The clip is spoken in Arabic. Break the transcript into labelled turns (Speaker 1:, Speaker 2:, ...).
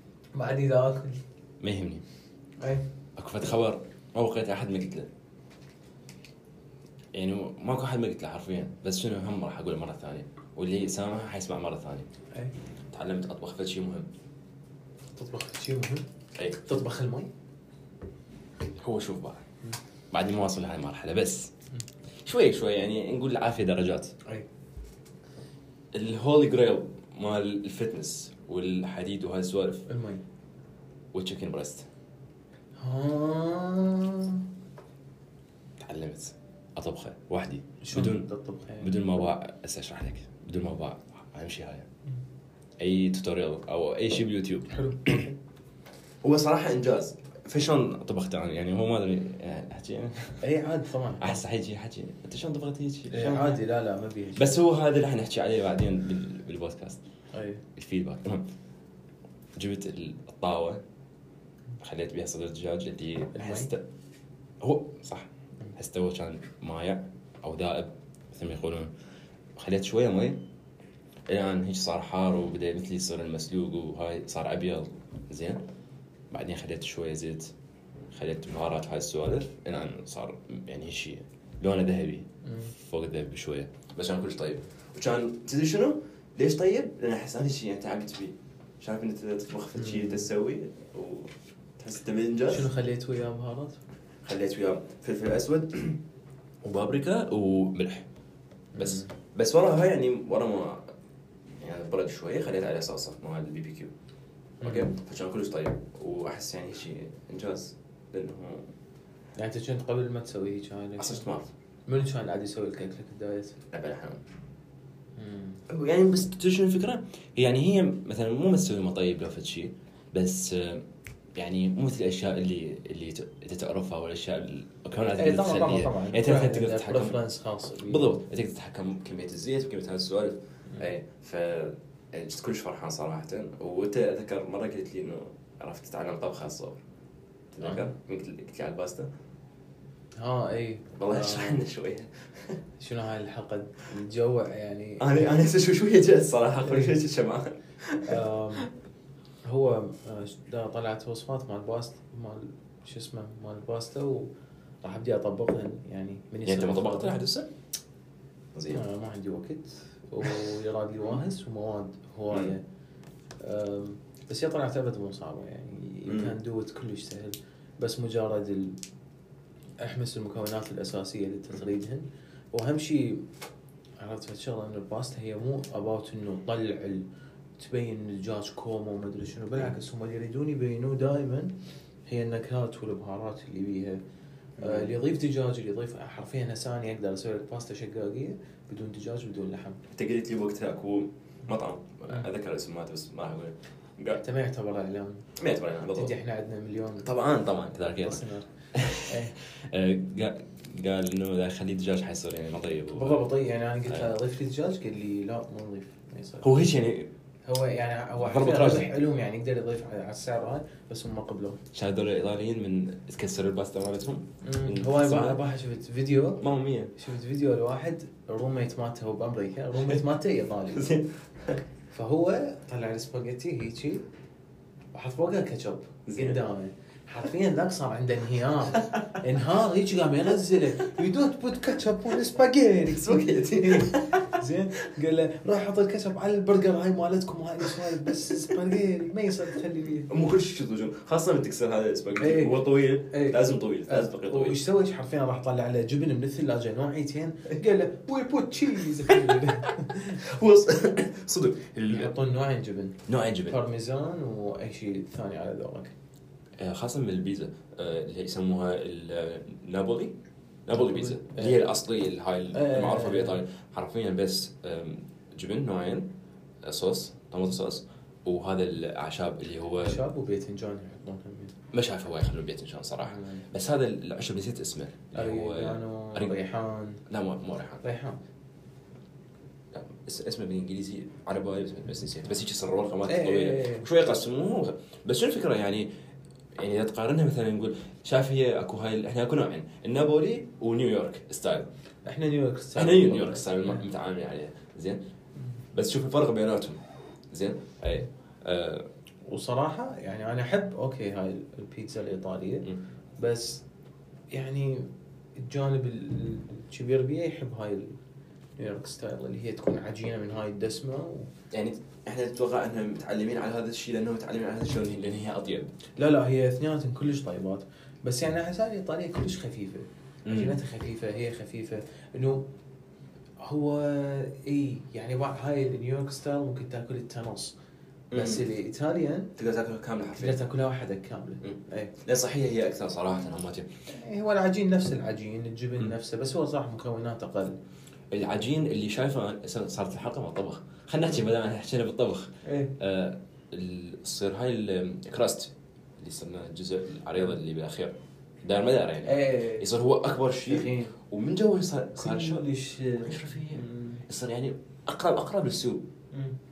Speaker 1: ما عاد إيه، اذا اكل
Speaker 2: ما يهمني
Speaker 1: اي
Speaker 2: اكو فد خبر ما وقيت احد ما قلت له يعني ماكو احد ما قلت له حرفيا بس شنو هم راح اقوله مره ثانيه واللي سامع حيسمع مره ثانيه
Speaker 1: اي
Speaker 2: تعلمت اطبخ فد شيء مهم
Speaker 1: إيه. تطبخ شيء مهم
Speaker 2: اي
Speaker 1: تطبخ المي
Speaker 2: هو شوف بعد بعدني ما واصل لهاي المرحله بس
Speaker 1: إيه.
Speaker 2: شوي شوي يعني نقول العافيه درجات
Speaker 1: اي
Speaker 2: الهولي جريل مال الفتنس والحديد وهالسوالف
Speaker 1: المي
Speaker 2: والتشيكن بريست
Speaker 1: ها
Speaker 2: تعلمت اطبخه وحدي
Speaker 1: شلون
Speaker 2: بدون
Speaker 1: تطبخ يعني؟
Speaker 2: بدون ما باع هسه اشرح لك بدون ما باع اهم شيء هاي اي توتوريال او اي شيء باليوتيوب
Speaker 1: حلو
Speaker 2: هو صراحه انجاز فشلون طبخت انا يعني هو ما ادري يعني احكي أنا؟
Speaker 1: اي عادي طبعا
Speaker 2: احس حيجي حكي انت شلون طبخت هيك شيء؟
Speaker 1: إي،
Speaker 2: شلون؟
Speaker 1: عادي إيه، لا لا ما بيها شيء.
Speaker 2: إيه. بس هو هذا اللي حنحكي عليه بعدين بال- بالبودكاست
Speaker 1: اي
Speaker 2: الفيدباك المهم جبت الطاوه خليت بيها صدر الدجاج اللي هسه هو صح هسه هو كان مايع او ذائب مثل ما يقولون خليت شويه مي الان هيك صار حار وبدا مثل يصير المسلوق وهاي صار ابيض زين بعدين خليت شويه زيت خليت بهارات هاي السوالف الان صار يعني شيء لونه ذهبي
Speaker 1: إيه.
Speaker 2: فوق الذهب بشويه بس كان كلش طيب وكان تدري شنو؟ ليش طيب؟ لان احس هذا الشيء يعني تعبت فيه شايف انت تطبخ في شيء انت تسوي وتحس انت
Speaker 1: شنو
Speaker 2: بالانجاز
Speaker 1: خليت وياه بهارات؟
Speaker 2: خليت وياه فلفل اسود وبابريكا وملح بس بس وراها يعني ورا ما يعني برد شوي خليت عليه صلصه مع البي بي كيو اوكي فكان كلش طيب واحس يعني شيء انجاز لانه
Speaker 1: يعني انت كنت قبل ما تسوي هيك هاي
Speaker 2: اصلا ما أعرف.
Speaker 1: من كان عاد يسوي الكيك لك الدايت؟
Speaker 2: لا بلا حرام. يعني بس تدري شنو الفكره؟ يعني هي مثلا مو بس تسوي مطيب لو فد شيء بس آه، يعني مو مثل الاشياء اللي اللي ت- انت تعرفها والاشياء الكونات
Speaker 1: إي، طبعا طبعا
Speaker 2: تخليها.
Speaker 1: طبعا
Speaker 2: يعني انت مثلا تقدر تتحكم
Speaker 1: بريفرنس خاص بيه.
Speaker 2: بالضبط أنت تقدر تتحكم بكميه الزيت وكميه هذه السوالف
Speaker 1: مم.
Speaker 2: اي ف يعني كنت كلش فرحان صراحه وانت اتذكر مره قلت لي انه عرفت تتعلم طبخه الصبر تتذكر؟
Speaker 1: آه.
Speaker 2: قلت لي قلت لي على الباستا
Speaker 1: ها اي
Speaker 2: والله
Speaker 1: آه.
Speaker 2: اشرح لنا شويه
Speaker 1: شنو هاي الحلقه تجوع يعني
Speaker 2: انا انا هسه شو- شويه جاي
Speaker 1: إيه.
Speaker 2: الصراحه كل شيء شمعان
Speaker 1: أم، هو أه، ش- دا طلعت وصفات مال باستا مال شو اسمه مال باستا وراح ابدي اطبقهن يعني من
Speaker 2: يعني انت ما
Speaker 1: يسوي
Speaker 2: طبقت آه. لحد
Speaker 1: الفطور.
Speaker 2: هسه؟ زين
Speaker 1: أه، ما عندي وقت ويراد لي واهس ومواد
Speaker 2: مم.
Speaker 1: هوايه أم، بس هي طلعت ابد مو صعبه يعني
Speaker 2: مم.
Speaker 1: كان دوت كلش سهل بس مجرد ال... احمس المكونات الاساسيه اللي انت تريدهن واهم شيء عرفت هالشغله ان الباستا هي مو اباوت انه طلع ال... تبين إن الدجاج كوما وما ادري شنو بالعكس هم اللي يريدون يبينوه دائما هي النكهات والبهارات اللي بيها آه، اللي يضيف دجاج اللي يضيف حرفيا هسه انا اقدر اسوي لك باستا شقاقيه بدون دجاج بدون لحم
Speaker 2: انت قلت لي وقتها اكو مطعم
Speaker 1: آه.
Speaker 2: اذكر اسم مالته بس ما راح اقوله قاعد-
Speaker 1: حتى ما يعتبر اعلان
Speaker 2: ما يعتبر يعني
Speaker 1: تدري
Speaker 2: بالضبط
Speaker 1: احنا عندنا مليون
Speaker 2: طبعا طبعا كذلك يعني.
Speaker 1: listener. إيه.
Speaker 2: آه، قا- قال انه لا خليه دجاج حيصير يعني مطيب و-
Speaker 1: بالضبط إي، يعني انا قلت
Speaker 2: أي.
Speaker 1: له ضيف لي دجاج قال لي لا مو نضيف ما يصير
Speaker 2: هو هيك يعني
Speaker 1: هو يعني هو
Speaker 2: ضربة
Speaker 1: حرفيا
Speaker 2: راجل.
Speaker 1: ربح علوم يعني يقدر يضيف على على السعر هاي بس هم ما قبلوه
Speaker 2: شاف هذول الايطاليين من تكسروا الباستا مالتهم
Speaker 1: هو أنا باحة شفت فيديو
Speaker 2: ماما مية
Speaker 1: شفت فيديو لواحد الروميت مالته هو بامريكا الروميت مالته ايطالي
Speaker 2: زين
Speaker 1: فهو طلع السباجيتي هيجي وحط فوقها كاتشب
Speaker 2: زين.
Speaker 1: قدامه حرفيا ذاك صار عنده انهيار انهار هيجي قام ينزله يو دونت بوت كاتشب اون سباجيتي
Speaker 2: سباجيتي.
Speaker 1: زين قال له روح حط الكاتشب على البرجر هاي مالتكم هاي سوالف بس سباجيتي ما يصير تخلي لي
Speaker 2: مو كل شيء تطوجون خاصه من تكسر هذا الاسباجيتي
Speaker 1: إيه.
Speaker 2: هو طويل
Speaker 1: إيه.
Speaker 2: لازم طويل لازم تبقى
Speaker 1: وش
Speaker 2: طويل
Speaker 1: سوى حرفيا راح طلع له جبن من الثلاجه نوعيتين قال له بوي بوت تشيز
Speaker 2: هو ص- صدق ال-
Speaker 1: يحطون نوعين جبن
Speaker 2: نوعين جبن
Speaker 1: بارميزان واي شيء ثاني على ذوقك
Speaker 2: آه، خاصه من البيتزا آه، اللي يسموها النابولي نابولي
Speaker 1: نابولي.
Speaker 2: بيتزا اللي
Speaker 1: إيه.
Speaker 2: هي الاصليه هاي
Speaker 1: إيه.
Speaker 2: المعروفه بايطاليا حرفيا طيب، بس آم، جبن نوعين آه، صوص طماطم صوص وهذا الاعشاب اللي هو
Speaker 1: شاب وباذنجان يحطون هم.
Speaker 2: ما شايف هو يخلون بيت ان شاء الله صراحه بس هذا العشب نسيت اسمه اللي هو
Speaker 1: اريجانو
Speaker 2: أري-
Speaker 1: ريحان
Speaker 2: لا مو مو ريحان
Speaker 1: ريحان
Speaker 2: لا، اس- اسمه بالانجليزي على بالي بس- بس نسيت بس هيك الرورقه مالته
Speaker 1: إيه، إيه،
Speaker 2: طويله
Speaker 1: إيه.
Speaker 2: وشوي يقسموه بس شنو الفكره يعني يعني اذا تقارنها مثلا نقول شايف هي اكو هاي احنا اكو نوعين النابولي ونيويورك ستايل
Speaker 1: احنا نيويورك
Speaker 2: احنا نيويورك ستايل
Speaker 1: إيه.
Speaker 2: ما- متعاملين عليها زين بس شوف الفرق بيناتهم زين اي آه،
Speaker 1: وصراحه يعني انا احب اوكي هاي البيتزا الايطاليه
Speaker 2: مم.
Speaker 1: بس يعني الجانب ال- الكبير بيه يحب هاي ال- نيويورك ستايل اللي هي تكون عجينه من هاي الدسمه و...
Speaker 2: يعني احنا نتوقع انهم متعلمين على هذا الشيء لانهم متعلمين على هذا الشيء لأن- لان هي اطيب
Speaker 1: لا لا هي اثنيناتهم كلش طيبات بس يعني احس هاي الايطاليه كلش خفيفه
Speaker 2: مم.
Speaker 1: عجينتها خفيفه هي خفيفه انه هو اي يعني بعد هاي النيويورك ستايل ممكن تاكل انت نص بس
Speaker 2: مم.
Speaker 1: الايطاليان
Speaker 2: تقدر تاكلها كامله
Speaker 1: تقدر
Speaker 2: حرفيا
Speaker 1: تاكلها واحده كامله
Speaker 2: مم.
Speaker 1: اي
Speaker 2: لا صحية هي اكثر صراحه هماتي
Speaker 1: إي إيه. هو العجين نفس العجين الجبن
Speaker 2: مم.
Speaker 1: نفسه بس هو صح مكونات اقل
Speaker 2: العجين اللي شايفه أنا- هسه صارت الحلقه مع الطبخ خلينا نحكي بدل ما حكينا بالطبخ
Speaker 1: ايه
Speaker 2: آه، ال- تصير هاي ال- الكراست اللي صرنا الجزء العريض اللي بالاخير دار مدار يعني
Speaker 1: ايه
Speaker 2: يصير هو اكبر شيء ومن جوا صار صار شو
Speaker 1: كلش
Speaker 2: رفيع. يصير يعني اقرب اقرب للسوق
Speaker 1: مم.